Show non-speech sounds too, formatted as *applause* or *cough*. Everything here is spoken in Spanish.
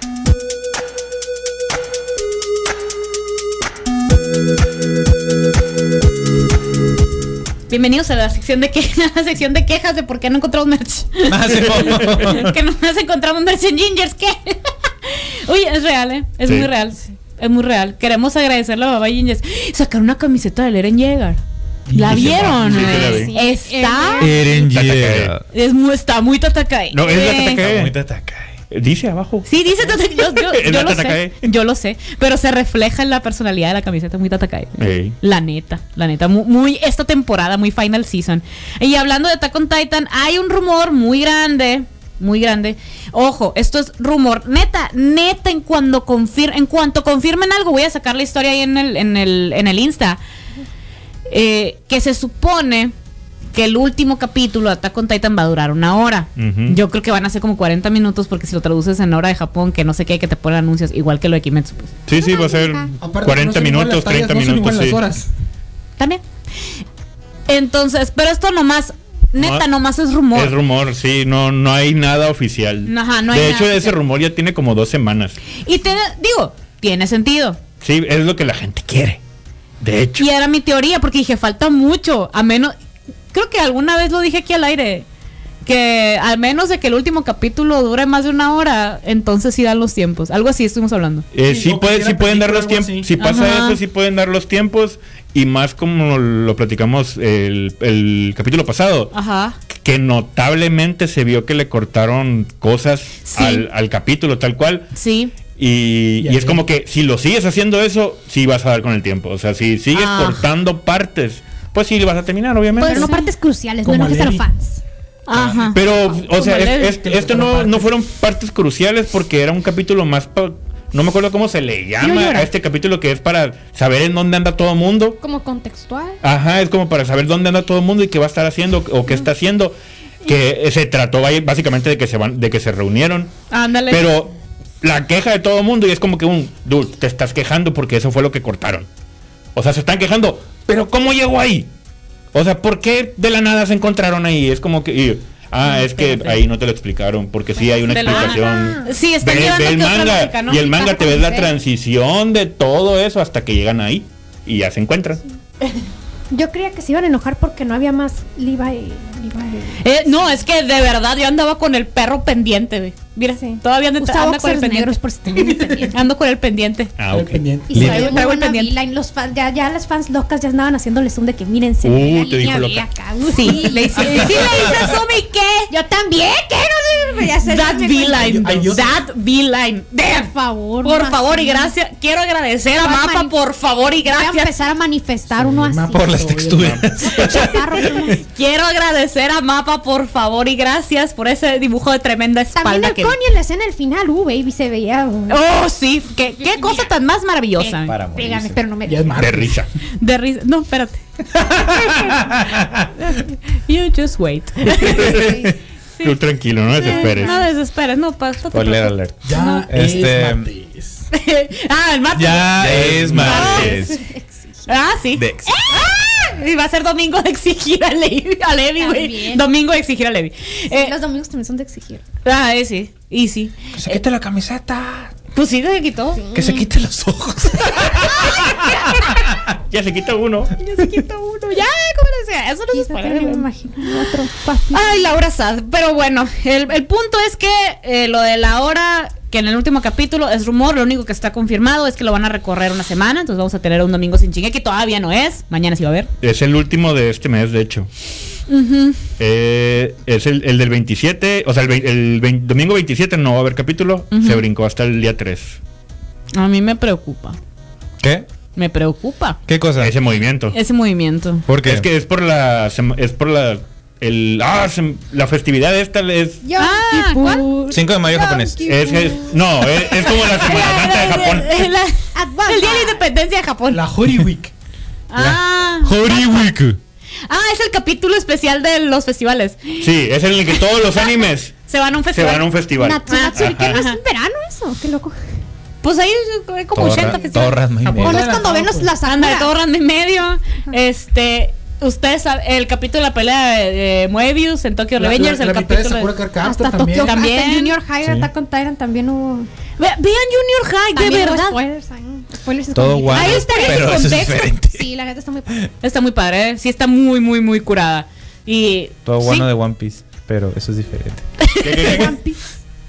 Bienvenidos a la sección de, que, *laughs* a la sección de quejas de por qué no encontramos *laughs* merch. *laughs* Ah, sí, po. que nomás encontramos merch en Gingers. ¿Qué? *laughs* Uy, es real, ¿eh? Es Sí. muy real. Es muy real. Queremos agradecerle a Baba Gingers. Sacaron una camiseta de Eren Jaeger. ¿La Sí, vieron? sí, sí, la vi. Está. Eren Tatacae. Yeager. Es muy, está muy tatacay. No, es la Eh, tatacay. Está muy eh. Tatacae. Dice abajo. Sí, dice tatacay. Yo, yo- *laughs* Es yo la lo sé. tatacay. Yo lo sé. Pero se refleja en la personalidad de la camiseta muy tatacay. Ey. La neta, la neta. Muy, muy esta temporada, muy final season. Y hablando de Attack on Titan, hay un rumor muy grande. Muy grande. Ojo, esto es rumor. Neta, neta, en cuando confir- en cuanto confirmen algo, voy a sacar la historia ahí en el, en el, en el Insta. Eh, que se supone que el último capítulo de Attack on Titan va a durar una hora. Ujú. Yo creo que van a ser como 40 minutos porque si lo traduces en hora de Japón, que no sé qué, que te ponen anuncios, igual que lo de Kimetsu. pues. Sí, sí, va a ser Aparte, 40 no son igual minutos, las tallas, 30 no son minutos. igual Sí. las horas. También. Entonces, pero esto nomás, neta, No- nomás es rumor. Es rumor, sí, no, no hay nada oficial. Ajá, no hay de nada hecho, ese oficial. rumor ya tiene como dos semanas. y te, digo, tiene sentido. Sí, es lo que la gente quiere. De hecho. Y era mi teoría, porque dije, falta mucho. A menos, creo que alguna vez lo dije aquí al aire. Que al menos de que el último capítulo dure más de una hora, entonces sí dan los tiempos. Algo así estuvimos hablando. Eh, Sí, sí, o puede- cualquier sí pueden dar película, los algo tiempos. así. Si pasa Ajá. eso, sí pueden dar los tiempos. Y más como lo platicamos el, el capítulo pasado, Ajá. que notablemente se vio que le cortaron cosas Sí. al, al capítulo tal cual. Sí. Y, Y y a es ver. como que si lo sigues haciendo eso, sí vas a dar con el tiempo. O sea, si sigues Ah. cortando partes, pues sí vas a terminar, Pues obviamente. Pero no partes cruciales, no Como enojes a los Levi. fans. Ajá. Pero, o sea, Como es- Levi. es- esto no, no fueron partes cruciales porque era un capítulo más... pa- No me acuerdo cómo se le llama a este capítulo que es para saber en dónde anda todo el mundo. Como contextual. Ajá, es como para saber dónde anda todo el mundo y qué va a estar haciendo o qué está haciendo. Que eh, se trató ahí básicamente de que se van, de que se reunieron. Ándale. Pero la queja de todo el mundo y es como que un dude, te estás quejando porque eso fue lo que cortaron. O sea, se están quejando, pero ¿cómo llegó ahí? O sea, ¿por qué de la nada se encontraron ahí? Es como que y, ah, es que ahí no te lo explicaron porque sí hay una De la- explicación. Ah, sí, están Ve- llevando ve el que otra manga lógica, ¿no? y el Sí, manga pasa te con ves la Zen. transición de todo eso hasta que llegan ahí y ya se encuentran. Yo creía que se iban a enojar porque no había más Levi. Levi. Eh, no, es que de verdad yo andaba con el perro pendiente, güey. Mira, Sí. todavía ando, Usaba anda con el boxers pendiente. negros por si tenían pendiente. Ando con el pendiente. Ah, ok. Pendiente. *laughs* Y Traigo- se traigo traigo el pendiente. Beeline, los fans, ya, ya las fans locas ya andaban haciéndole zoom de que mírense. Uh, la te línea dijo *laughs* B loca. acá, uh, Sí, le hice, sí le hice zoom y qué. Yo también, ¿qué? No sé, debería ser. That Por V-Line. Ay, yo- That V-Line. Damn. favor. Por no favor y así. gracias. Quiero agradecer a Batman. Mapa, por favor y Voy a gracias. empezar a manifestar uno así. Por las texturas. *laughs* *laughs* Chaparro, También Quiero agradecer a Mapa, por favor y gracias por ese dibujo de tremenda espalda el que. Connie en la escena del final, uh, baby, se veía. uh, Oh, sí. Qué, qué cosa tan más maravillosa. Para Pégame, morirse. pero no me. Ya es De *laughs* martes. risa. De risa. No, espérate. you just wait. Tú tranquilo, no desesperes. No desesperes, no pasa. Spoiler alert. Ya Este- es martes. *laughs* ah, el mate. Ya es es martes. Ah, sí. Dex. ¡Ah! Y va a ser domingo de exigir a Levi, a Levi, güey. También. Domingo de exigir a Levi. Eh, Los domingos también son de exigir. ah, eh, sí. Y sí. Que se quite la camiseta. Pues sí, se quitó. Que se quite los ojos. Ya se quita uno. Ya se quitó uno. Ya, ¿cómo le decía? Eso no se Quizá también me spoiler. imagino otro papi. Ay, Laura Sad. Pero bueno, el, el punto es que eh, lo de la hora, que en el último capítulo es rumor, lo único que está confirmado es que lo van a recorrer una semana, entonces vamos a tener un domingo sin chingue, que todavía no es. Mañana sí va a haber. Es el último de este mes, de hecho. Eh, es el, el del 27, o sea, el, vein- el vein- domingo 27 no va a haber capítulo, Ujú. se brincó hasta el día 3. A mí me preocupa. ¿Qué? Me preocupa ¿Qué cosa? Ese movimiento. ese movimiento. Porque Es que es por la sema- es por la el ah, se- la festividad esta es Yo, Ah, Kippur. ¿cuál? 5 de mayo japonés. es, es- no, e, es, es como la Semana Santa de Japón. La- Advanta. el día de la independencia de Japón. *laughs* La Hori Week. Ah, Horiwiku. ah, es el capítulo especial de los festivales. Sí, es en el que todos los animes Se van a un se festival. van a un festival. Ah, Natsumatsuri, que no es Ajá. en verano eso, qué loco. Pues ahí es hay como 80 Torra- festivales. Torras, Japón. O no Torras, es cuando ven los, las Anda, Sakura. todo random y medio. Este, ustedes saben, el capítulo de la pelea de, de Moebius en Tokyo La, Revengers, la- el la mitad de capítulo. Sakura de- Card Captor Hasta también. Tokyo, También. hasta Junior High, Sí. Attack on Titan también hubo. Ve- vean Junior High, también de hubo verdad. Spoilers, ay, spoilers Todo escondidos. guano. Ahí estaría en Pero eso es contexto. diferente. Sí, la gata *laughs* está muy padre. Está muy padre, ¿eh? sí está muy, muy, muy curada. Y. Todo sí, guano de One Piece. Pero eso es diferente. ¿Qué, qué, qué, qué? One Piece.